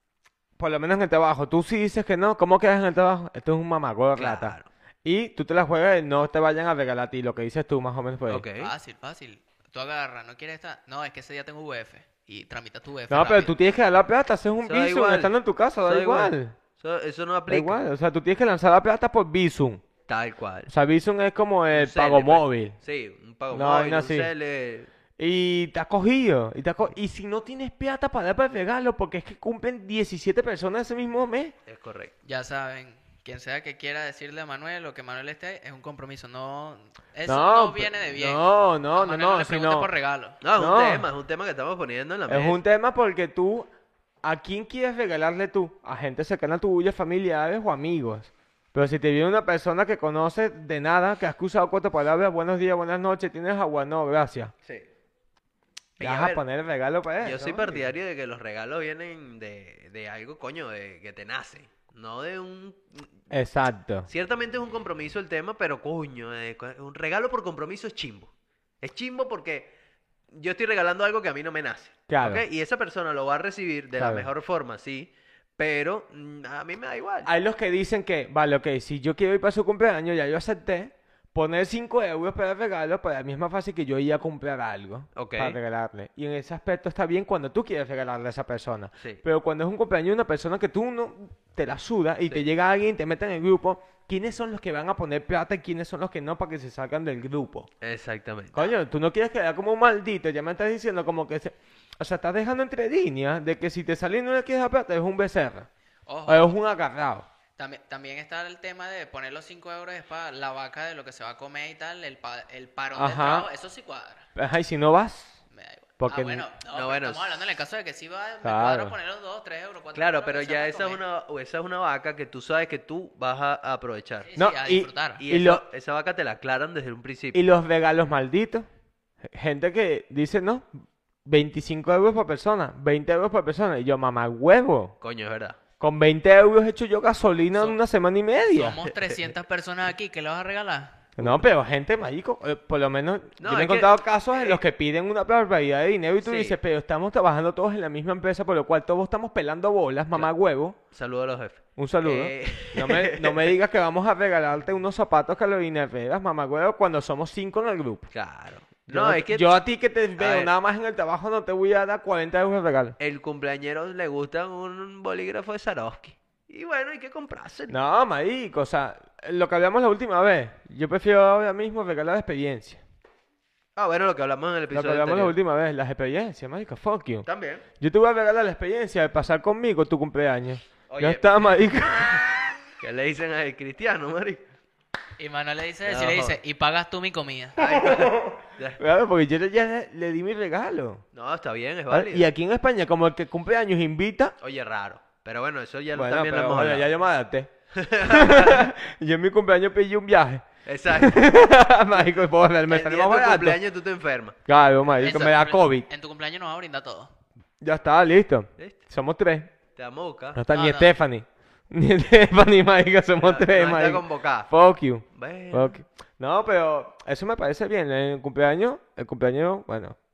Por lo menos en el trabajo. Tú sí dices que no. ¿Cómo quedas en el trabajo? Esto es un mamagüevo de plata. Claro. Y tú te la juegas y no te vayan a regalar a ti lo que dices tú más o menos. pues. por ahí. Ok. Fácil, fácil. Tú agarras, no quieres estar. No, es que ese día tengo VF y tramitas tu VF. No, pero tú rápido. tienes que dar la plata. Haces un Eso da visum igual. estando en tu casa. Da Eso igual. Eso, eso no Da aplica. igual. O sea, tú tienes que lanzar la plata por visum. Tal cual. O sea, visum es como el Un pago cele, pues. móvil. Sí, un pago No, móvil, no, un sí. cele. Y te has cogido. Y, te has co- y si no tienes plata para dar para el regalo, porque es que cumplen 17 personas ese mismo mes. Es correcto. Ya saben, quien sea que quiera decirle a Manuel o que Manuel esté, es un compromiso. No, eso No, no, pe- viene de bien. no, no, A no, Manuel no, le si preguntes no. por regalo. No, es No. un tema, es un tema que estamos poniendo en la Es mesa. un tema porque tú, ¿a quién quieres regalarle tú? A gente cercana tuya, familiares o amigos. Pero si te viene una persona que conoces de nada, que has cruzado cuatro palabras, buenos días, buenas noches, tienes agua, no, gracias. Sí. Y Le vas a a ver, poner el regalo para él. Yo soy partidario de que los regalos vienen de, de algo, coño, de que te nace. No de un... Exacto. Ciertamente es un compromiso el tema, pero coño, eh, co- un regalo por compromiso es chimbo. Es chimbo porque yo estoy regalando algo que a mí no me nace. Claro. ¿ok? Y esa persona lo va a recibir de la Claro. mejor forma, sí, pero mm, a mí me da igual. Hay los que dicen que, vale, ok, si yo quiero ir para su cumpleaños, ya yo acepté, poner 5 euros para el regalo, para mí es más fácil que yo ir a comprar algo Ok. para regalarle. Y en ese aspecto está bien cuando tú quieres regalarle a esa persona. Sí. Pero cuando es un cumpleaños de una persona que tú no te la suda y te llega alguien y te mete en el grupo, ¿quiénes son los que van a poner plata y quiénes son los que no para que se salgan del grupo? Exactamente. Coño, tú no quieres quedar como un maldito, ya me estás diciendo como que... se- O sea, estás dejando entre líneas de que si te sale y no le quieres dar plata, es un becerra. Ojo, O es un agarrado. También, también está el tema de poner los 5 euros es para la vaca de lo que se va a comer y tal, el, pa- el parón de Ajá. trabajo, eso sí cuadra. Ajá, y Pues, si no vas, Me da igual. Porque ah, bueno, no- no, no, pero bueno, estamos hablando en el caso de que sí va, me Claro. cuadra poner los 2, 3 euros, 4 Claro, pero ya esa es, una, esa es una vaca que tú sabes que tú vas a a aprovechar. Sí, No, sí, a y- disfrutar. Y, Y esa, lo- esa vaca te la aclaran desde un principio. y los regalos malditos. Gente que dice, no, 25 euros por persona, 20 euros por persona. Y yo, mamá, huevo. Coño, es verdad. Con 20 euros he hecho yo gasolina en Som- una semana y media. Somos 300 personas aquí, ¿qué le vas a regalar? No, pero gente, marico, eh, por lo menos No, es yo me he que- eh, encontrado casos en los que piden una barbaridad de dinero y tú Sí. dices, pero estamos trabajando todos en la misma empresa, por lo cual todos estamos pelando bolas, mamá huevo. Saludo a los jefes. Un saludo. Eh. No, me, no me digas que vamos a regalarte unos zapatos Carolina Herrera, mamá huevo, cuando somos cinco en el grupo. Claro. Yo No, es que yo a ti que te veo ver. nada más en el trabajo no te voy a dar 40 euros de regalo. el cumpleañero le gusta un bolígrafo de Swarovski. Y bueno, hay que comprarse. No, marico, o sea, lo que hablamos la última vez, yo prefiero ahora mismo regalar experiencia. Ah, bueno, lo que hablamos en el Lo que episodio hablamos la anterior. última vez, las experiencias, marica, fuck you. También. Yo te voy a regalar la experiencia de pasar conmigo tu cumpleaños. Oye. Ya está, marica. ¿Qué le dicen al cristiano, marico? Y Manuel le dice No, eso y le dice, joder. y pagas tú mi comida. Ah, Ahí está. Ya. Claro, porque yo le- ya le, le di mi regalo. No, está bien, es ¿Vale? Ah, Y válido. aquí en España, como el que cumpleaños invita, Oye, raro. Pero bueno, eso ya lo- bueno, también lo pero hemos bueno, ya hablado. yo me adapté. yo en mi cumpleaños pedí un viaje. Exacto. marico, porra, me El salió día más de tu barato. cumpleaños tú te enfermas. Claro, marico, En me tu da cumple- COVID. En tu cumpleaños nos va a brindar todo. Ya está, listo. ¿Viste? Somos tres. Te amo, buscar. No está No, ni no. Stephanie. Ni Stephanie, marica, somos No, tres, no está marica. convocada. Fuck you. Bueno. Fuck you. No, pero eso me parece bien. El cumpleaños, el cumpleaños, bueno,